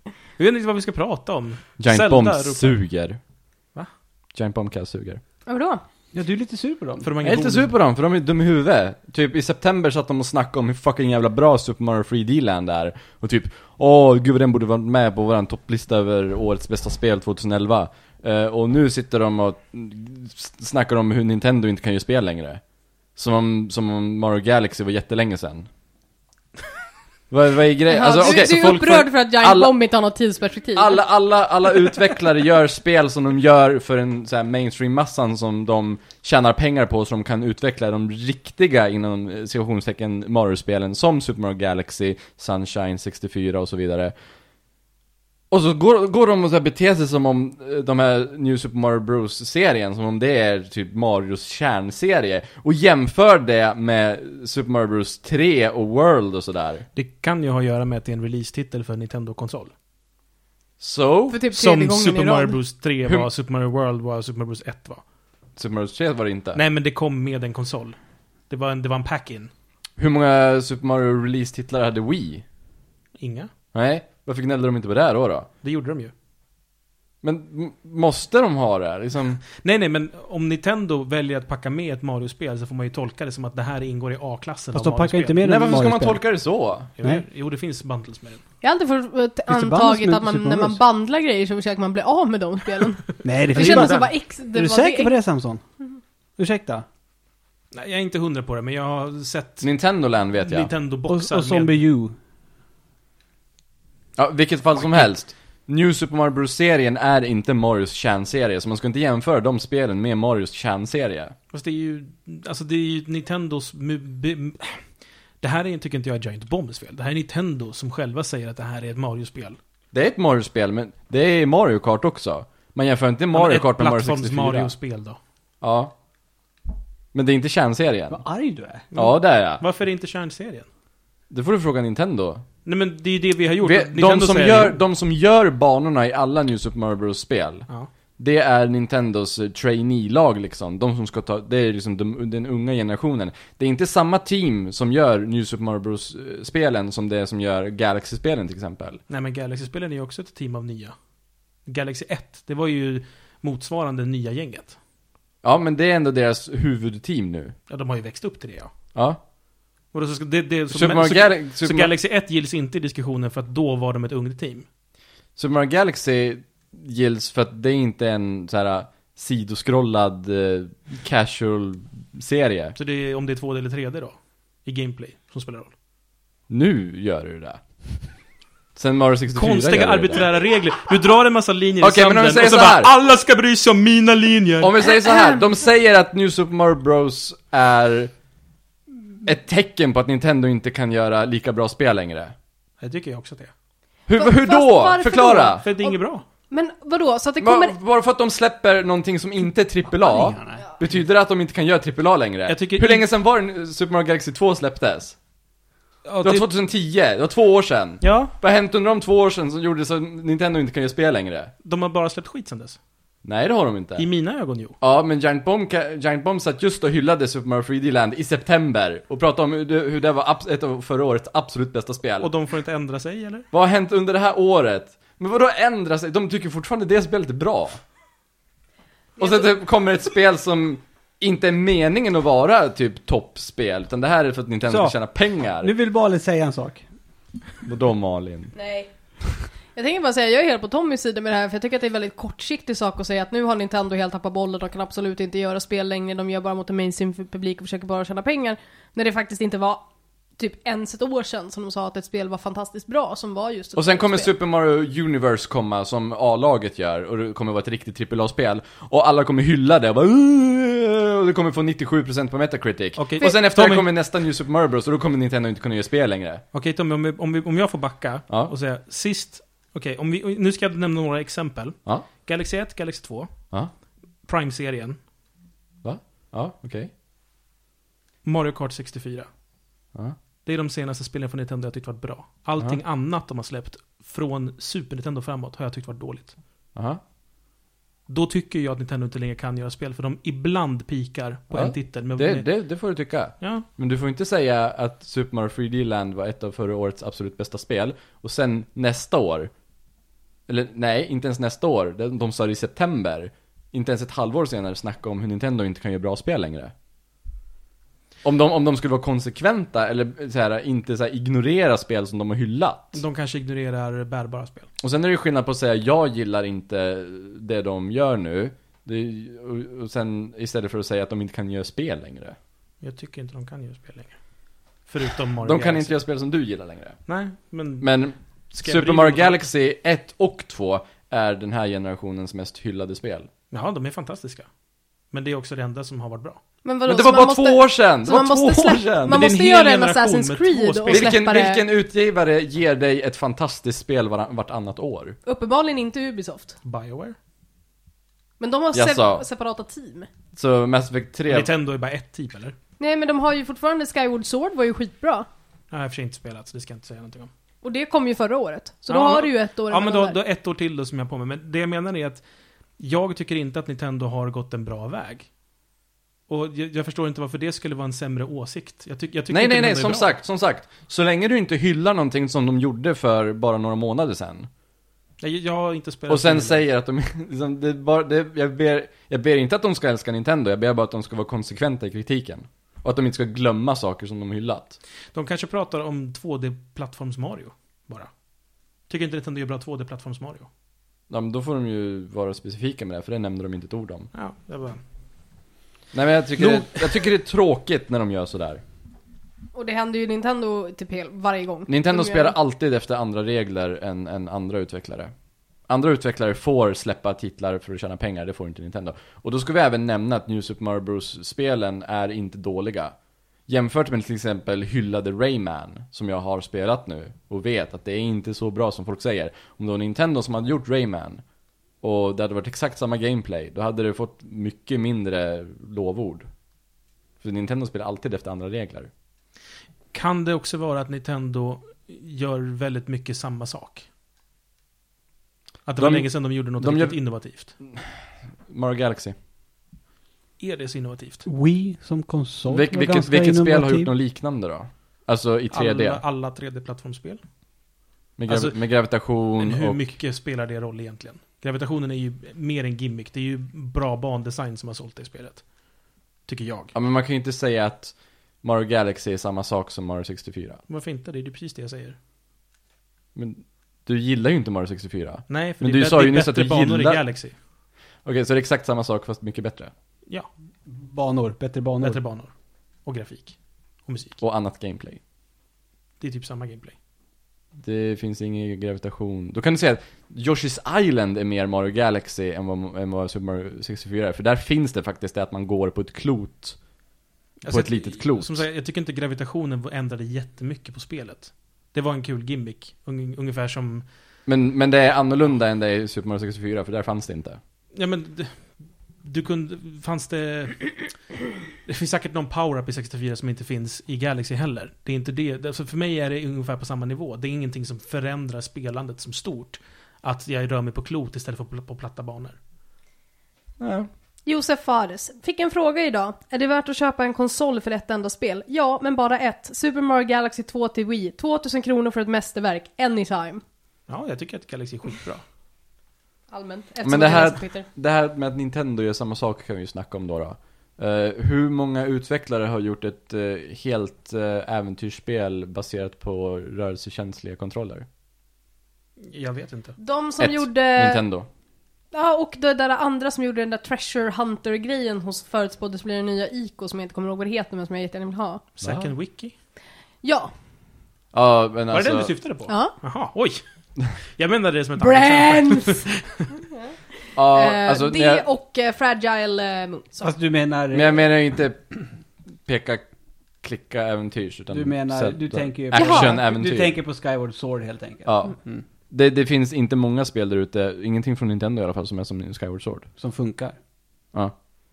Vi vet inte vad vi ska prata om. Zelda Giant Bomb ropar- suger. Va? Giant Bomb Cast suger. Vadå? Ja, du är lite sur på dem. För de har Jag ingen är lite bonus. sur på dem, för de är dumma i huvudet. Typ i september satt de och snackade om hur fucking jävla bra Super Mario 3D-land är. Och typ, åh gud vad den borde varit med på våran topplista över årets bästa spel 2011. Eh, och nu sitter de och mm, s- snackar om hur Nintendo inte kan göra spel längre. Som om, som om Mario Galaxy var jättelänge sedan. vad, vad är grejen? Jaha, Alltså, du, okej, så du är folk får- upprörd för att Giant alla- Bomb inte har något tidsperspektiv. alla, alla, alla utvecklare gör spel som de gör för en så här, mainstream-massan som de tjänar pengar på så de kan utveckla de riktiga inom eh, citationstecken Mario-spelen som Super Mario Galaxy, Sunshine 64 och så vidare. Och så går, går de och så här beter sig som om eh, de här New Super Mario Bros-serien, som om det är typ Marios kärnserie. Och jämför det med Super Mario Bros 3 och World och sådär. Det kan ju ha att göra med att det är en release-titel för en Nintendo-konsol. So, För typ tredje Som gången Super i Mario rad. Bros 3 Hur- var, Super Mario World var, Super Mario Bros 1 var. Super Mario 3 var det inte. Nej men det kom med en konsol. Det var en, det var en pack-in. Hur många Super Mario Release-titlar hade Wii? Inga. Nej, varför gnällde de inte på det här då? då? Det gjorde de ju. Men m- måste de ha det? Liksom, Nej nej men om Nintendo väljer att packa med ett Mario-spel så får man ju tolka det som att det här ingår i A-klassen Fast av de packar Mario-spel. inte med nej, den varför ska man Mario-spel. tolka det så? Jo, Nej. jo det finns bundles med den. Jag har alltid fått eh, band som antagit inte att man, Super när man Mario? bandlar grejer så försöker man bli av med de spelen. Nej, det Det finns ju bara... kändes som bara ex... Det är var du säker det. på det Samson? Mhm. Ursäkta? Nej jag är inte hundra på det men jag har sett Nintendo Land vet jag. Och, Nintendo-boxar och Zombie U. Ja, vilket fall som helst. New Super Mario Bros-serien är inte Marios kärnserie, så man ska inte jämföra de spelen med Marios kärnserie. Fast det är ju, alltså det är ju Nintendos... mu- be- Det här är, tycker inte jag är Giant Bombs fel. Det här är Nintendo som själva säger att det här är ett Mario-spel. Det är ett Mario-spel, men det är Mario Kart också. Man jämför inte Mario Kart med Mario 64. Mario-spel då. Ja. Men det är inte kärnserien. Vad arg du är. Ja, det är jag. Varför är det inte kärnserien? Det får du fråga Nintendo. Nej men det är ju det vi har gjort. Vet, de, Nintendo som säger- gör, de som gör banorna i alla New Super Mario Bros spel, Ja. det är Nintendos eh, trainee-lag liksom. De som ska ta, det är liksom de, den unga generationen. Det är inte samma team som gör New Super Mario Bros eh, spelen som det som gör Galaxy-spelen till exempel. Nej men Galaxy-spelen är ju också ett team av nya. Galaxy 1, det var ju motsvarande nya gänget. Ja, men det är ändå deras huvudteam nu. Ja, de har ju växt upp till det ja. Ja. Och då så ska, det, det, så, Super men- Mario, så, Gal- så, Super, Mar- Galaxy 1 gills inte i diskussionen för att då var de ett ungt team. Super Mario Galaxy gills för att det är inte en så här eh, sidoskrollad eh, casual-serie. Så det är, om det är 2D eller 3D då? I gameplay, som spelar roll. Nu gör du det. Sen Mario 64 Konstiga gör du det. arbiträra regler. Du drar en massa linjer i Okej, men sanden om vi och säger så så bara här. alla ska bry sig om mina linjer. Om vi säger så här, de säger att New Super Mario Bros är ett tecken på att Nintendo inte kan göra lika bra spel längre. Det tycker jag också att det är. Hur, Fast- hur fast då? varför Förklara! För det är inget bra. Men vadå, så att det Var, kommer... bara för att de släpper någonting som inte är AAA, betyder det att de inte kan göra AAA längre? Jag tycker hur inte- länge sedan var det Super Mario Galaxy 2 släpptes? Ja, typ- Det var 2010, det var två år sedan. ja, Vad har hänt under de två år sedan som gjorde så att Nintendo inte kan göra spel längre? de har bara släppt skit sen dess. Nej, det har de inte. I mina ögon, jo. Ja, men Giant Bomb, Giant Bomb satt just och hyllade Super Mario 3D Land i september och pratade om hur det, hur det var abs- ett av förra årets absolut bästa spel. Och de får inte ändra sig, eller? Vad har hänt under det här året? Men vadå ändra sig? De tycker fortfarande det spelet är bra. Och sen typ kommer ett spel som inte är meningen att vara typ toppspel, utan det här är för att Nintendo Så. ska tjäna pengar. Nu vill Malin säga en sak. Vadå Malin? Nej. Jag tänker bara säga, jag är helt på Tommys sida med det här, för jag tycker att det är en väldigt kortsiktig sak att säga att nu har Nintendo helt tappat bollen, de kan absolut inte göra spel längre, de gör bara mot en mainstream publik och försöker bara tjäna pengar. När det faktiskt inte var typ ens ett år sedan som de sa att ett spel var fantastiskt bra, som var just ett Och sen kommer spel. Super Mario Universe komma som A-laget gör och det kommer vara ett riktigt AAA-spel och alla kommer hylla det och, bara, "Åh!" och det kommer få 97% på Metacritic. Okej. Och sen efter det Tommy- kommer nästa New Super Mario Bros och då kommer Nintendo inte kunna göra spel längre. Okej Tommy, om, vi- om, vi- om jag får backa Ja. och säga sist... Okej, om vi- nu ska jag nämna några exempel. Ja. Galaxy 1, Galaxy 2, Ja. Prime-serien, Va? Ja, okej. Mario Kart 64. Ja. Det är de senaste spelen från Nintendo jag tyckt varit bra. Allting annat de har släppt från Super Nintendo framåt har jag tyckt varit dåligt. Aha. Då tycker jag att Nintendo inte längre kan göra spel, för de ibland pikar på Ja, en titel. Men, Det, det, det får du tycka. Ja, Men du får inte säga att Super Mario 3D Land var ett av förra årets absolut bästa spel, och sen nästa år, eller nej, inte ens nästa år, de, de sa det i september, inte ens ett halvår senare snacka om hur Nintendo inte kan göra bra spel längre. Om de, om de skulle vara konsekventa, eller så här, inte så här, ignorera spel som de har hyllat. de kanske ignorerar bärbara spel. Och sen är det ju skillnad på att säga jag gillar inte det de gör nu, det, och, och sen istället för att säga att de inte kan göra spel längre. Jag tycker inte de kan göra spel längre. Förutom Mario De kan Galaxy. inte göra spel som du gillar längre. Nej, men... Men Ska jag Super bry Mario mig? Galaxy 1 och 2 är den här generationens mest hyllade spel. Ja, de är fantastiska. Men det är också det enda som har varit bra. Men vadå, Men det var så man bara måste- två år sedan! Det så var man två måste år slä- sedan! Men Man det är en måste hel göra en generation Assassin's med Creed två och spel. släppa Vilken, det. vilken utgivare ger dig ett fantastiskt spel varann, vartannat år? Uppenbarligen inte Ubisoft. Bioware. Men de har Jag se- sa- separata team. Så Mass Effect 3, Nintendo är bara ett typ, eller? Nej men de har ju fortfarande Skyward Sword var ju skitbra. Jag har i och för sig inte spelat, så det ska jag inte säga någonting om. Och det kom ju förra året. Så då Ja, har men- du ju ett år Ja, men emellan då, där. då ett år till då som jag har på mig. Men det jag menar är att jag tycker inte att Nintendo har gått en bra väg. Och jag, jag förstår inte varför det skulle vara en sämre åsikt. Jag, tyck, jag tycker Nej, inte nej, nej, Nintendo är som bra. sagt, som sagt. Så länge du inte hyllar någonting som de gjorde för bara några månader sedan. Jag, jag har inte spelat... Och sen det. säger att de, liksom, det är bara, det, jag, ber, jag ber inte att de ska älska Nintendo, jag ber bara att de ska vara konsekventa i kritiken. Och att de inte ska glömma saker som de hyllat. De kanske pratar om 2D-plattforms Mario, bara. Tycker inte Nintendo gör bra 2D-plattforms Mario. Ja, men då får de ju vara specifika med det, för det nämnde de inte ett ord om. Ja, det var... Nej men jag tycker, Nog- det, jag tycker det är tråkigt när de gör sådär. Och det händer ju Nintendo typ hel, varje gång. Nintendo De gör- spelar alltid efter andra regler än, än andra utvecklare. Andra utvecklare får släppa titlar för att tjäna pengar, det får inte Nintendo. Och då ska vi även nämna att New Super Mario Bros-spelen är inte dåliga. Jämfört med till exempel hyllade Rayman, som jag har spelat nu, och vet att det är inte så bra som folk säger. Om det var Nintendo som hade gjort Rayman, och det hade varit exakt samma gameplay, då hade det fått mycket mindre lovord. För Nintendo spelar alltid efter andra regler. Kan det också vara att Nintendo gör väldigt mycket samma sak? Att det var De- länge sedan de gjorde något de riktigt gör- innovativt. Mario Galaxy. Är det så innovativt? Wii som konsol Vil- var vilket ganska vilket spel har innovativ. gjort något liknande då? Alltså i 3D? Alla, alla 3D-plattformsspel. med, gravi- alltså- med gravitation Men hur och... mycket spelar det roll egentligen? Gravitationen är ju mer en gimmick. Det är ju bra bandesign som har sålt det i spelet. Tycker jag. Ja men man kan ju inte säga att Mario Galaxy är samma sak som Mario 64. Varför inte? Det är ju precis det jag säger. Men du gillar ju inte Mario 64. Nej, för Men det är du bä- sa det ju är nyss att bättre du banor gillar- i Galaxy. Okej, så det är exakt samma sak fast mycket bättre. Ja, Banor, bättre banor. bättre banor. Och grafik. Och musik. Och annat gameplay. Det är typ samma gameplay. Det finns ingen gravitation. Då kan du säga att Yoshi's Island är mer Mario Galaxy än vad, än vad Super Mario 64 är. För där finns det faktiskt det att man går på ett klot. ett litet klot. Alltså, Som sagt, jag tycker inte gravitationen ändrade jättemycket på spelet. Det var en kul gimmick. Un- Ungefär som... Men, men det är annorlunda än det är i Super Mario 64 för där fanns det inte. Ja men... d- Du kunde... Fanns det... Det finns säkert någon power-up i 64 som inte finns i Galaxy heller. Det är inte det. det- Alltså för mig är det ungefär på samma nivå. Det är ingenting som förändrar spelandet som stort. Att jag rör mig på klot istället för på- på platta banor. Ja. Josef Fares. Fick en fråga idag. Är det värt att köpa en konsol för ett enda spel? Ja, men bara ett. Super Mario Galaxy 2 till Wii. 2000 kronor för ett mästerverk. Anytime. Ja, jag tycker att Galaxy är skitbra. Allmänt. Men eftersom det är här- den som skiter. Det här med att Nintendo gör samma sak kan vi ju snacka om då. då. Eh, hur många utvecklare har gjort ett eh, helt eh, äventyrsspel baserat på rörelsekänsliga kontroller? Jag vet inte. De som Ett, gjorde... Nintendo. Ja, och det där andra som gjorde den där Treasure Hunter-grejen hos förutspåddes bli den nya Ico som jag inte kommer ihåg vad det heter men som jag jättegärna vill ha. Second Wiki? Ja. Ja, Var men det alltså... den du syftade på? Ja. Jaha, oj! Jag menade det som ett exempel. Brands! Ja, Eh, alltså, det när jag, och eh, Fragile eh, Moon. Så. Fast du menar, eh, men jag menar ju inte peka, klicka äventyrs, utan... du menar, sätta- du tänker ju Action-äventyr. Du tänker på Skyward Sword helt enkelt. Ja. Mm. Det, det finns inte många spel där ute, ingenting från Nintendo i alla fall, som är som Skyward Sword. Som funkar. Ja.